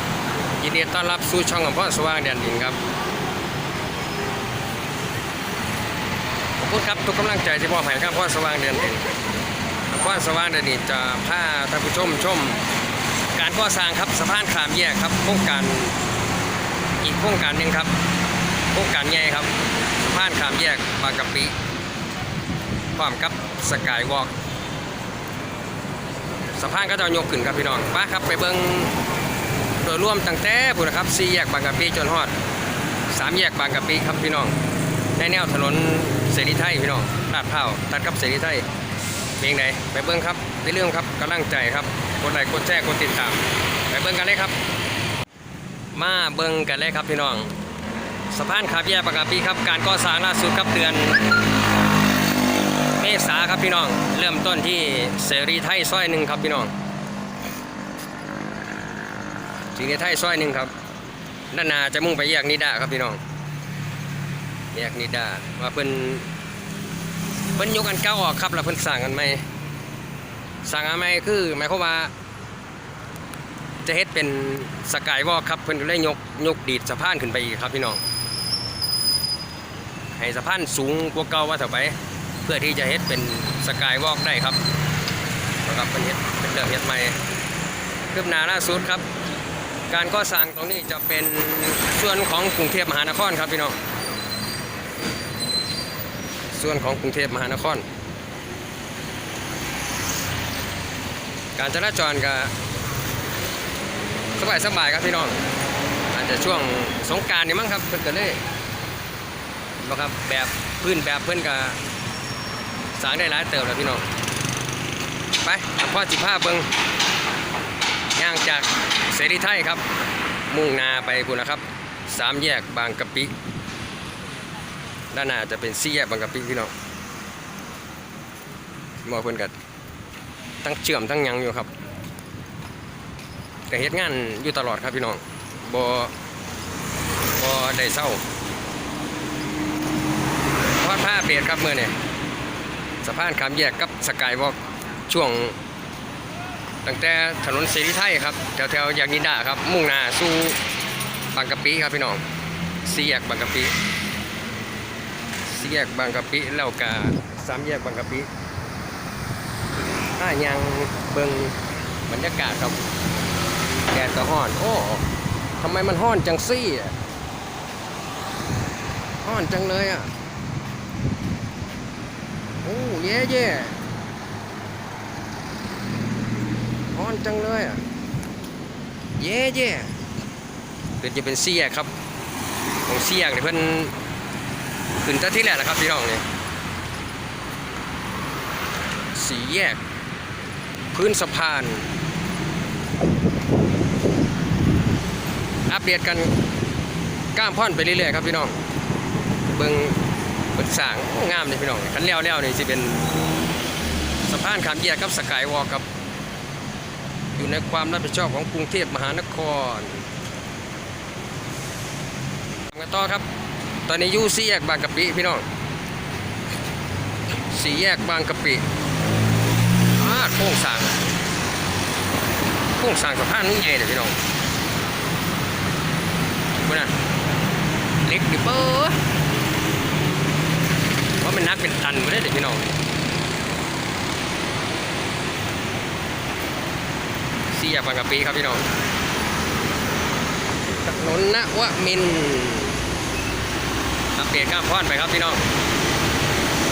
ยินดีต้อนรับสู่ช่องของพ่อสว่างแดนดินครับขอบคุณครับทุกกำลังใจที่มอบให้ครับพ่อสว่างแดนดินพ่อสว่างแดนดินจะพาท่านผู้ชมชม การก่อสร้างครับสะพานขามแยกครับโครงการอีกโครงการหนึ่งครับโครงการใหญ่ครับสะพานขามแยกบางกะปิพร้อมกับสกายวอล์ก สะพานก็จะยกขึ้นครับพี่น้องมาครับไปเบิ้งโดยร่วมตั้งแต่พุ่นะครับสี่แยกบางกะปิจนฮอดสามแยกบางกะปิครับพี่น้องในแนวถนนเสรีไทยพี่น้องลาดพร้าตัดกับเสรีไทยเพลงไหนไปเบิ้งครับไปเรื่องครับกำลังใจครับกดไลค์กดแชร์กดติดตาม ไปเบิ้งกันเลยครับ มาเบิ้งกันเลยครับพี่น้องสะพานขาบแยกบางกะปิครับการก่อสร้างล่าสุดครับเดือน ษาครับพี่น้อง เริ่มต้นที่เสรีไทยซอยหนึ่งครับพี่น้องเสรีไทยซอยหนึ่งครับด้านนาจะมุ่งไปแยกนิดาครับพี่น้อง แยกนิดาว่าเพิ่นเพิ่นยกอันเก่าออกครับแล้วเพิ่นสั่งกันใหมสั่งอันใหมคือหมายความว่า จะเฮ็ดเป็นสกายวอล์กครับเพิ่นก็เลยยกยกดีดสะพานขึ้นไปอีกครับพี่น้องให้สะพานสูงกว่าเก่าว่าเท่าไป พื่อที่จะเฮ็ดเป็นสกายวอล์กได้ครับนะครับเป็นเฮ็ดเป็นเรื่องเฮ็ดใหม่คืบหน้าล่าสุดครับ การก่อสร้างตรงนี้จะเป็นส่วนของกรุงเทพมหานครครับพี่น้องส่วนของกรุงเทพมหานคร การจราจรก็สบายสบายครับพี่น้องอาจจะช่วงสงการนี่มั้งครับเพิ่นก็เลยบ่ครับแบบพื้นแบบเพิ่นก็ สางได้หลายเติมแล้วพี่น้อง ไปทำพ่อจิผ้าเบิงย่างจากเสรีไทยครับ มุ่งนาไปคุณนะครับ สามแยกบางกะปิ ด้านหน้าจะเป็นสี่แยกบางกะปิพี่น้องมอเพิ่อนกัทั้งเชื่อมทั้งยังอยู่ครับแต่เหตุงานอยู่ตลอดครับพี่น้องบอบอได้เศร้าทอดผ้าเปลี่ยนครับเมื่อเนี่ย สะพานขามแยกกับสกายวอล์กช่วง ตั้งแต่ถนนเสรีไทยครับแถวแถวๆแยกนิดาครับ มุ่งหน้าสู่บางกะปิครับพี่น้องสี่แยกบางกะปิสี่แยกบางกะปิแล้วก็สามแยกบางกะปิถ้ายังเบิ่งบรรยากาศครับแดดก็ฮ้อน โอ้ทำไมมันฮ้อนจังซี่อะฮ้อนจังเลยอะ อ้เย่เย่ฮ้อนจังเลยอะ เย่เย่เป็นจะเป็นเสียครับ ของเสียเนี่ยเพิ่นขึ้นแต่ที่แรกนะครับพี่น้องเนี่ยสีแยก พื้นสะพาน อัปเดตกันก้ามพ่อนไปเรื่อยๆครับพี่น้องเบิ่ง เปิดสร้างงามเลยพี่น้องคันเลี้ยวเลี้ยวนี่สิเป็นสะพานขามแยกกับสกายวอล์กครับ อยู่ในความรับผิดชอบของกรุงเทพมหานครทำกันต่อครับ ตอนนี้ยู่สี่แยกบางกะปิพี่น้องสี่แยกบางกะปิอาโค้งสร้างโค้งสร้างสะพานนี่ใหญ่เลยพี่น้องคุณน่ะเล็กดิเปอร์เพรา นักเป็นตันไม่ได้เด็กพี่น้องสี่แยกบางกะปิครับพี่น้องถนนนวมินอัปเดตข้ามพอนไปครับพี่น้อง